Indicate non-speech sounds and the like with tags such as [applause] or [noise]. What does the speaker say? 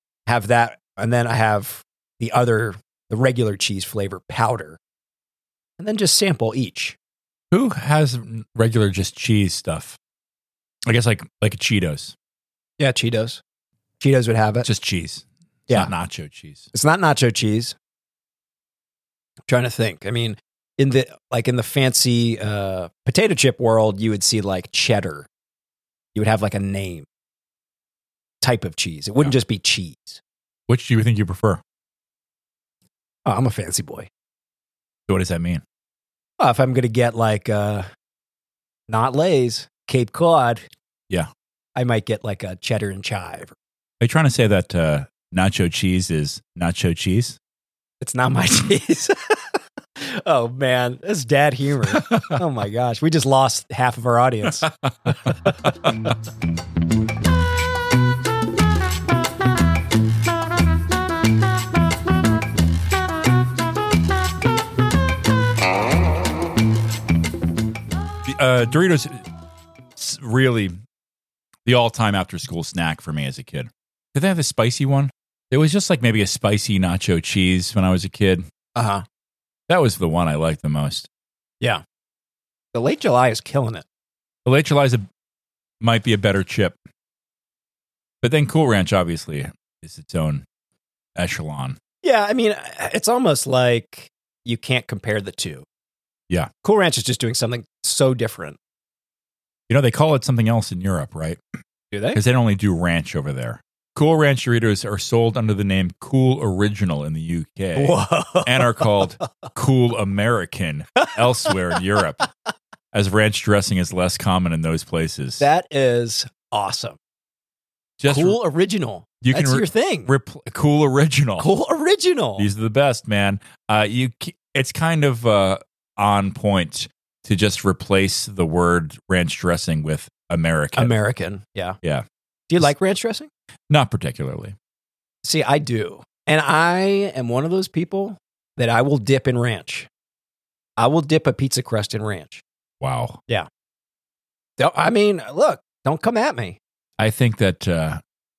have that, and then I have the other the regular cheese flavor powder, and then just sample each. Who has regular just cheese stuff? I guess like like a Cheetos, Yeah, Cheetos. Cheetos would have it. just cheese. It's Yeah. not nacho cheese. it's not nacho cheese. I'm trying to think. I mean, in the like in the fancy uh, potato chip world, you would see like cheddar. You would have like a name, type of cheese. It wouldn't Yeah. just be cheese. Which do you think you prefer? Oh, I'm a fancy boy. What does that mean? Well, if I'm gonna get like uh, not Lay's Cape Cod, Yeah. I might get like a cheddar and chive. Are you trying to say that uh, nacho cheese is nacho cheese? It's not my [laughs] cheese. oh man, that's dad [laughs] humor. oh my gosh, we just lost half of our audience. uh, Doritos s- really the all-time after-school snack for me as a kid. Did they have a spicy one? It was just like maybe a spicy nacho cheese when I was a kid. Uh huh. That was the one I liked the most. The late July is killing it. The late July's a, might be a better chip, but then Cool Ranch obviously is its own echelon. Yeah, I mean, it's almost like you can't compare the two. Yeah. Cool Ranch is just doing something so different. You know they call it something else in Europe, right? Do they? Because they don't only do ranch over there. Cool Ranch Doritos are sold under the name Cool Original in the UK. Whoa. and are called cool American elsewhere in Europe, as ranch dressing is less common in those [laughs] places. that is awesome. Just cool original. You That's can re- your thing. repl- cool original. [laughs] cool original. These are the best, man. Uh, you, c- it's kind of uh, on point to just replace the word ranch dressing with American. American. Yeah. Yeah. Do you like ranch dressing? Not particularly. See, I do. And I am one of those people that I will dip in ranch. I will dip a pizza crust in ranch. Wow. Don't- I mean, look, don't come at me. I think that uh,